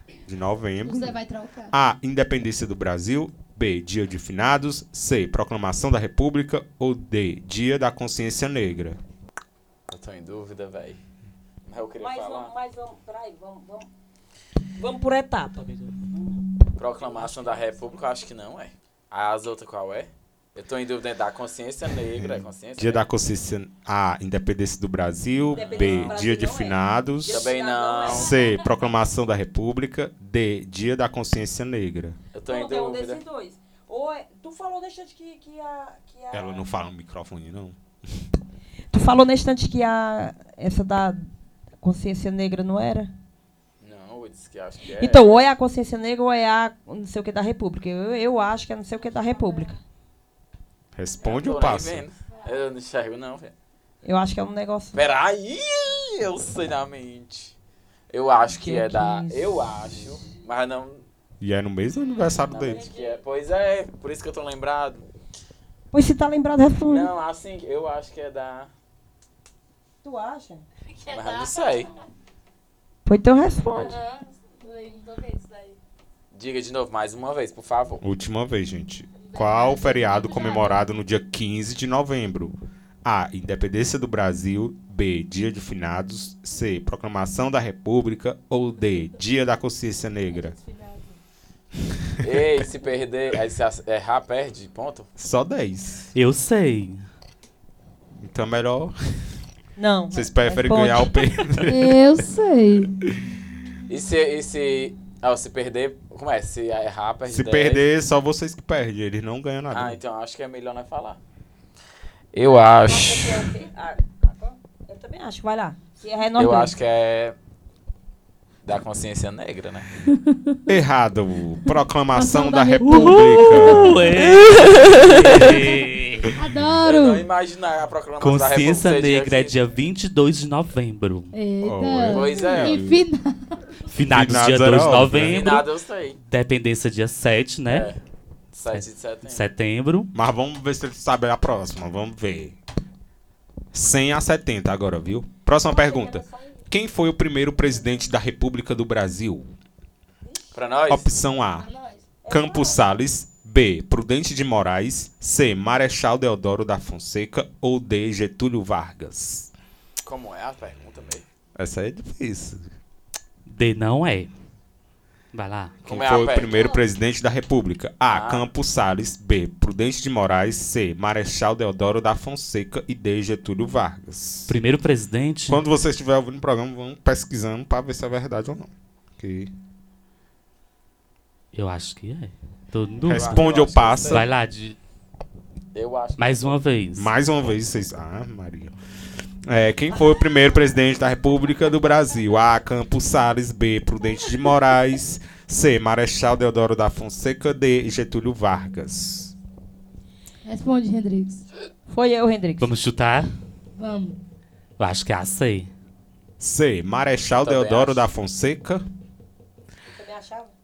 De novembro. Você vai trocar. A, Independência do Brasil. B, Dia de Finados. C, Proclamação da República. Ou D, Dia da Consciência Negra. Eu tô em dúvida, velho. Mas eu queria falar. mas vamos, peraí, vamos, vamos. Vamos por etapa. Proclamação da República, eu acho que não, é. As outras qual é? Eu tô em dúvida entre da consciência negra, é consciência Dia negra. da Consciência... A, Independência do Brasil. Independência B, do Brasil Dia de não é. Finados. Também não. C. Proclamação da República. D. Dia da Consciência Negra. Eu tô em dúvida. um dois. Ou é, tu falou nesse instante que, que, a, que a. Ela não fala no microfone, não. Tu falou nesse instante que a. Essa da consciência negra não era? Não, eu disse que acho que é. Então, ou é a consciência negra ou é a não sei o que da república. Eu, eu acho que é não sei o que da república. Responde eu ou tô passa? nem vendo. Eu não enxergo, não, velho. Eu acho que é um negócio. Peraí, eu sei na mente. Eu acho que Dia é da. 15. Eu acho, mas não. E é no mesmo aniversário Na dele. mente que é. Pois é, por isso que eu tô lembrado. Pois se tá lembrado, responde. Não, assim, eu acho que é da. Tu acha? É Mas eu não sei. Pois então responde. Ah, Diga de novo, mais uma vez, por favor. Última vez, gente. Qual o feriado comemorado no dia 15 de novembro? A. Independência do Brasil. B. Dia de Finados. C. Proclamação da República. Ou D. Dia da Consciência Negra. Ei, se perder, aí se ac- errar, perde, ponto. Só 10. Eu sei. Então é melhor. Não. Vocês preferem Responde. ganhar o Pedro. Eu sei. E se. E se ah, se perder, como é? Se errar, perde. Se 10. perder, é só vocês que perdem. Eles não ganham nada. Ah, então acho que é melhor não falar. É, Eu acho. Ah, tá Eu também acho, vai lá. Se é Eu acho que é. Da consciência negra, né? Errado. Proclamação Proclamação da da Uh! República. Eu não Adoro. imaginar a proclamação da República. Consciência ser dia Negra é 15. dia 22 de novembro. Eita. Pois é. E final. Finados, Finados dia era 2 óbvio, de né? E novembro. nada eu sei. Dependência dia 7, né? É. 7 de setembro. Setembro. Mas vamos ver se ele sabe a próxima. Vamos ver. 100 a 70 agora, viu? Próxima pergunta. Quem foi o primeiro presidente da República do Brasil? Pra nós? Opção A. Campos Salles. B. Prudente de Moraes. C. Marechal Deodoro da Fonseca. Ou D. Getúlio Vargas. Como é a pergunta mesmo? Essa é difícil. D não é. Vai lá. Quem Como é a foi o pergunta? primeiro presidente da República? A. Ah. Campos Salles. B. Prudente de Moraes. C. Marechal Deodoro da Fonseca. E D. Getúlio Vargas. Primeiro presidente. Quando você estiver ouvindo o programa, vão pesquisando pra ver se é verdade ou não. Que- Eu acho que é. Tô em dúvida. Responde eu ou acho que eu passa. Vai lá, de... Eu acho. mais uma vez. Mais uma vez, vocês. Ah, Maria. É, quem foi o primeiro presidente da República do Brasil? A. Campos Salles. B. Prudente de Moraes. C. Marechal Deodoro da Fonseca. D. Getúlio Vargas. Responde, Hendrix. Foi eu, Hendrix. Vamos chutar? Vamos. Eu acho que é a C. C. Marechal Também Deodoro acho. da Fonseca.